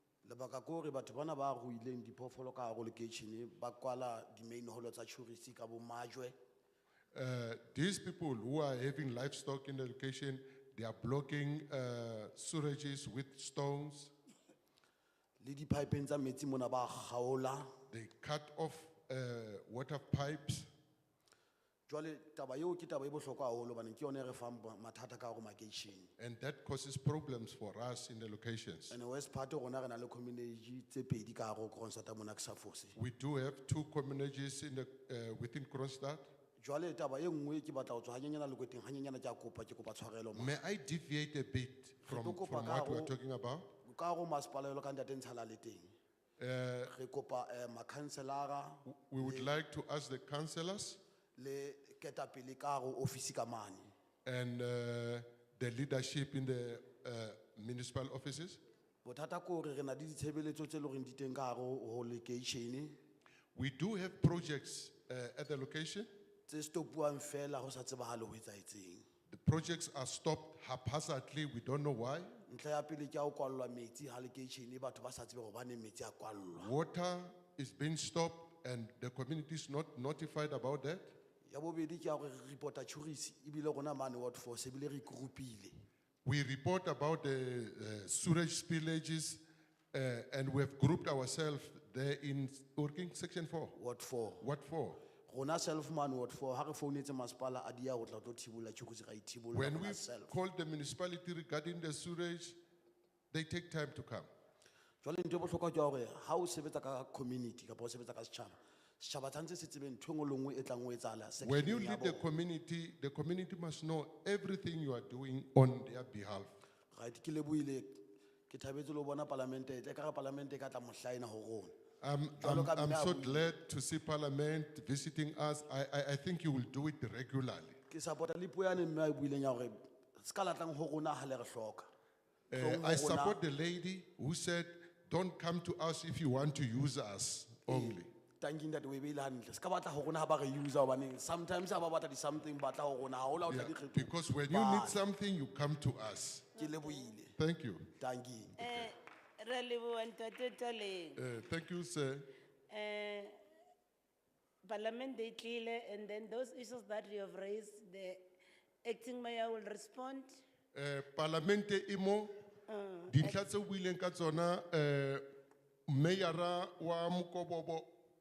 lebaka ke gore batho bana ba ruileng diphoofolo ka gare lekeišene ba kwala di-main holo tsa tourist ka bomajwe Uh, these people who are having livestock in the location, they are blocking uh, sewages with stones. le dipipeng tsa metsi mona ba kgaola They cut off uh, water pipes. jwale taba eo ke taba e bohlokwa haholo baneng ke yone e re fang ba- mathata ka gare makeišene And that causes problems for us in the locations. and west part rona re na le communage tse pedi ka gare kronsata mona ke sa fose We do have two communities in the, uh, within Kronstadt. jwale taba e nngwe ke batla go tswa ganyenyana lekweteng ganyenyana ke a kopa ke kopa tshwarelo ma May I deviate a bit from, Re tlo kopa from what ka we're ho- talking about? ka gare masepala yolo ka ntate ntshala le teng Uh, re kopa um makhanselara we would like to ask the councillors le ketapele ka gare office ka mane and uh, the leadership in the uh, municipal offices. bothata ke gore re na le ditshebeletso tse e le goreng di teng ka gare go lekeišene We do have projects uh, at the location. tse stopuang fela go sa tsebagale go etsaetseng The projects are stopped haphazardly. We don't know why. ntlha ya pele ke ya go kwalelwa metsi ga lekeišene batho ba sa tsebe gobane metsi a kwalelwa Water is being stopped, and the community is not notified about that. ya bobedi ke ya gore re reporta tourist ebile rona mane ward force ebile re ikorupile We report about the uh, sewage spillages, uh, and we have grouped ourselves there in working section four. ward four What for? rona self mane ward four ga re founetse masepala a dia go tla tlo thibolola tourist ra ithibolola When we rona self call the municipality regarding the sewage, they take time to come. jwale ntho e botlhokwa ke ya gore ga o sebetsa ka community kapa o sebetsa ka setšhaba setšhaba tshwanetse se tsebe ntho e nngwe le nngwe e tlang o e tsala When you lead the community, the community must know everything you are doing on their behalf. right ke leboile ke thabetse le ho bona palamente e tle ka re palamente e ka tla mohlaena ho rona I'm, Jwalo I'm, ka I'm mme a so buile. glad to see Parliament visiting us. I, I, I think you will do it regularly. ke support-a le puo yane mme a e buileng ya gore se ka latlang ho rona ha le re hloka Uh, Tlong I ho rona- support the lady who said, don't come to us if you want to use us Eh, only. tanking that o e beile hantle se ka batla ho rona ha ba re user hobaneng sometimes ha ba batla di-something ba tla ho rona ha o la o tla Yeah, dikgetho Because when you need something, you come to us. ke leboile Thank you. tanking Eh, re leboa ntate Toleng. Uh, thank you, sir. Eh, Parliament they tlile and then those issues that you have raised, the acting mayor will respond. Eh, Parlamente imo, di tlhatse wilen katsona, eh, meyara wa Mukobobo,